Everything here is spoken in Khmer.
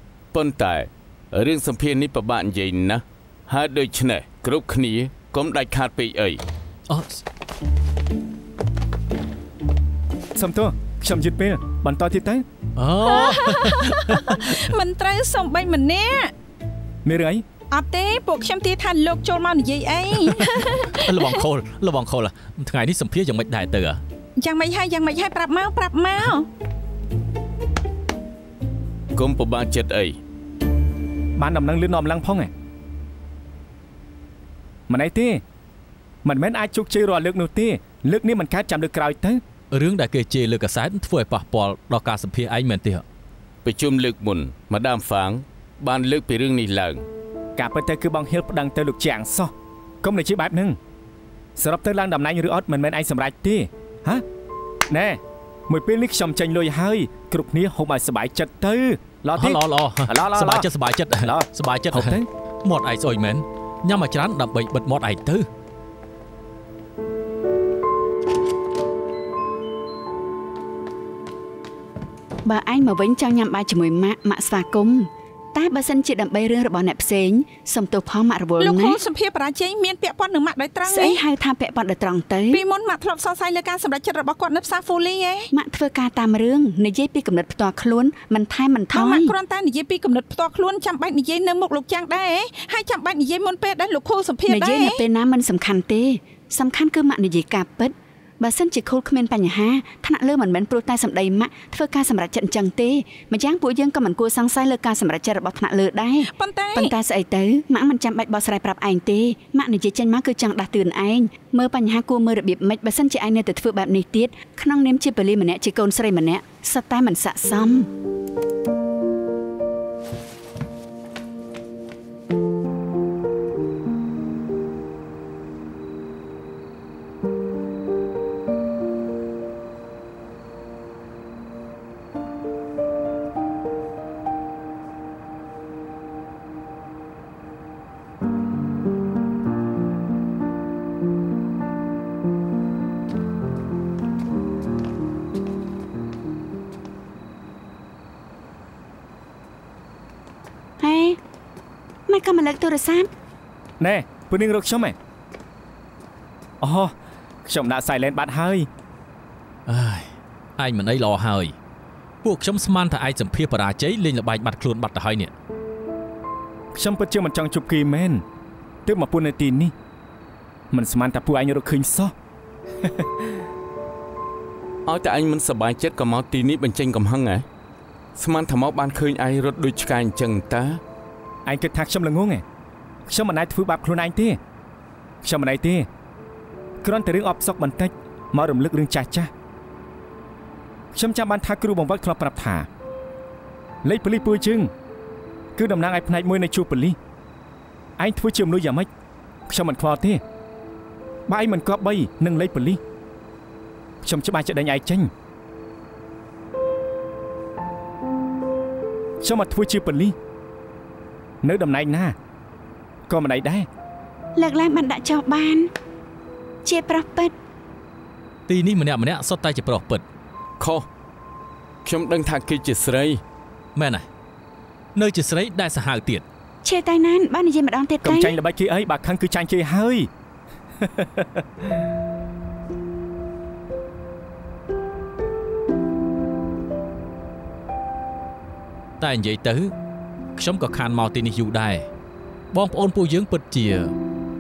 ប៉ុន្តែរឿងសម្ភារនេះពិបាកនិយាយណាស់ហើយដូច្នេះគ្រប់គ្នាកុំដាច់ខាតពេកអីអូសំទោខ្ញុំយឺតពេលបន្តទៀតទៅអូមិនត្រូវសំបីម្នាក់មានរឿងអី អត់ទេពួកខ្ញុំទាយថាលោកចូលមកនិយាយអីលបងខូលលបងខូលថ្ងៃនេះសម្ភារយ៉ាងម៉េចដែរទៅអ្ហ៎យ៉ាងម៉េចហើយយ៉ាងម៉េចហើយប្រាប់មកប្រាប់មកកុំពិបាកចិត្តអីបានដំណឹងលឿននាំឡើងផងហ៎មិនអីទេមិនមែនអាចជោគជ័យរាល់លើកនោះទេលើកនេះមិនកើតចាំលើកក្រោយទៅរឿងដែលគេជេរលើកាសែតធ្វើឲ្យប៉ះពាល់ដល់ការសម្ភារឯងមែនទេអ្ហ៎ប្រជុំលើកមុនម៉ាដាមហ្វាងបានលើកពីរឿងនេះឡើង ការពិតទៅគឺបងហ៊ីលប្តឹងទៅលោកជាងសោះកុំនិយាយបែបហ្នឹងសរុបទៅឡើងតំណែងឬអត់មិនមែនឯងសម្រេចទេហាណែមួយពេលនេះខ្ញុំចាញ់លុយហើយគ្រប់គ្នាហូបឲ្យសบายចិត្តទៅល្អទេល្អល្អសบายចិត្តសบายចិត្តសบายចិត្តហូបទៅមាត់ឯងស្អុយមែនញ៉ាំឲ្យច្រើនដើម្បីបិទមាត់ឯងទៅបើឯងមកវិញចង់ញ៉ាំបាយជាមួយម៉ាក់ម៉ាក់ស្វាគមន៍ តែបើសិនជាដើម្បីរឿងរបស់អ្នកផ្សេងសំទោសផងម៉ាក់រវល់លោកគ្ណារូសម្ភារបរាជ័យមានពាក់ព័ន្ធនឹងម៉ាក់ដោយត្រង់ស្អីទេហៅថាពាក់ព័ន្ធដល់ត្រង់ទៅពីមុនម៉ាក់ធ្លាប់សរសើរលើការសម្រេចចិត្តរបស់គាត់នៅផ្សារហ្វូលីឯងម៉ាក់ធ្វើការតាមរឿងនិយាយពីកំណត់ផ្ទាល់ខ្លួនមិនថែមមិនថមកយម៉ាក់គ្រាន់តែនិយាយពីគំនិតផ្ទាល់ខ្លួនចាំបាច់និយាយនៅមុខលោកចាំងដែរហើយចាំបាច់និយាយមុនពេលដែលលោកគ្រូសម្ភារនិដែរយាយនៅពេលណាមិនសំខាន់ទេសំខាន់គឺម៉ាក់និយាយការពិត បើសិនជាខូលគ្មានបញ្ហាថ្នាក់លើមិនមែនព្រោះតែសម្ដីម៉ាក់ធ្វើការសម្រេចចិត្តអញ្ចឹងទេម្យ៉ាងពួកយើងក៏មិនគួរសង្ស័យលើការសម្រេចចិត្តរបស់ថ្នាក់លើដែរប៉ុន្តែប៉ុន្តែស្អីទៅម៉ាក់មិនចាំបាច់បោះស្រាយប្រាប់ឯងទេម៉ាក់និយាយចេញមកគឺចង់ដាស់តឿនឯងមើលបញ្ហាគួរមើលរបៀបម៉េចបើសិនជាឯងនៅតែធ្វើបែបនេះទៀតក្នុងនាមជាពលីម្នាក់ជាកូនស្រីម្នាក់សុទ្ធតែមិនស័ក្តិសមហេ ក៏មកលើកទូរស័ព្ទណែពូនាងរកខ្ញុំហ៎អូខ្ញុំដាក់ silent បាត់ហើយអើយឯងមិនអីល្អហើយពួកខ្ញុំស្មានថាឯងសម្ភារបរាជ័យលេងល្បែងបាត់ខ្លួនបាត់ទៅហើយនេះខ្ញុំពិតជាមិនចង់ជប់គីមែនទើបមកពួននៅទីនេះមិនស្មានថាពួកអញរកឃើញសោះឲ្យតែអញមិនសប្បាយចិត្តក៏មកទីនេះបញ្ចេញកំហឹងហ៎ស្មានថាមកបានឃើញឯងរត់ដូចឆ្កែអញ្ចឹងតើ ឯងគិតថាខ្ញុំល្ងងឯងខ្ញុំមិនអាចធ្វើបាបខ្លួនឯងទេខ្ញុំមិនអីទេគ្រាន់តែរឿងអបសុកបន្តិចមករំលឹករឿងចាស់ចាស់ខ្ញុំចាំបានថាគ្រូបង្វឹកធ្លាប់ប្រាប់ថាលេខប៉ូលីសពួយជឹងគឺតំណាងឲ្យផ្នែកមួយនៃជួរប៉ូលីសឯងធ្វើជាមនុស្សយ៉ាងម៉េចខ្ញុំមិនខ្វល់ទេបើឯងមិនគប្បីនឹងលេខប៉ូលីសខ្ញុំច្បាស់ជាដេញឯងចេញខ្ញុំមកធ្វើជាប៉ូលីស នៅតំណែងណាក៏មិនអីដែរលើកឡើងបានដាក់ចោលបាន ជាប្រុសពិតទីនេះម្នាក់ម្នាក់សុទ្ធតែជាប្រុសពិតខុសខ្ញុំដឹងថាគេជាស្រីមែនហើយនៅជាស្រីដែលសាហាវទៀតឆេតៃណានបាននិយាយម្ដងទៀតកុំទៅចាញ់ល្បិចគេអីបើខឹងគឺចាញ់គេហើយតែនិយាយទៅ ខ្ញុំក៏ខានមកទីនេះយូរដែរបងប្អូនពួកយើងពិតជា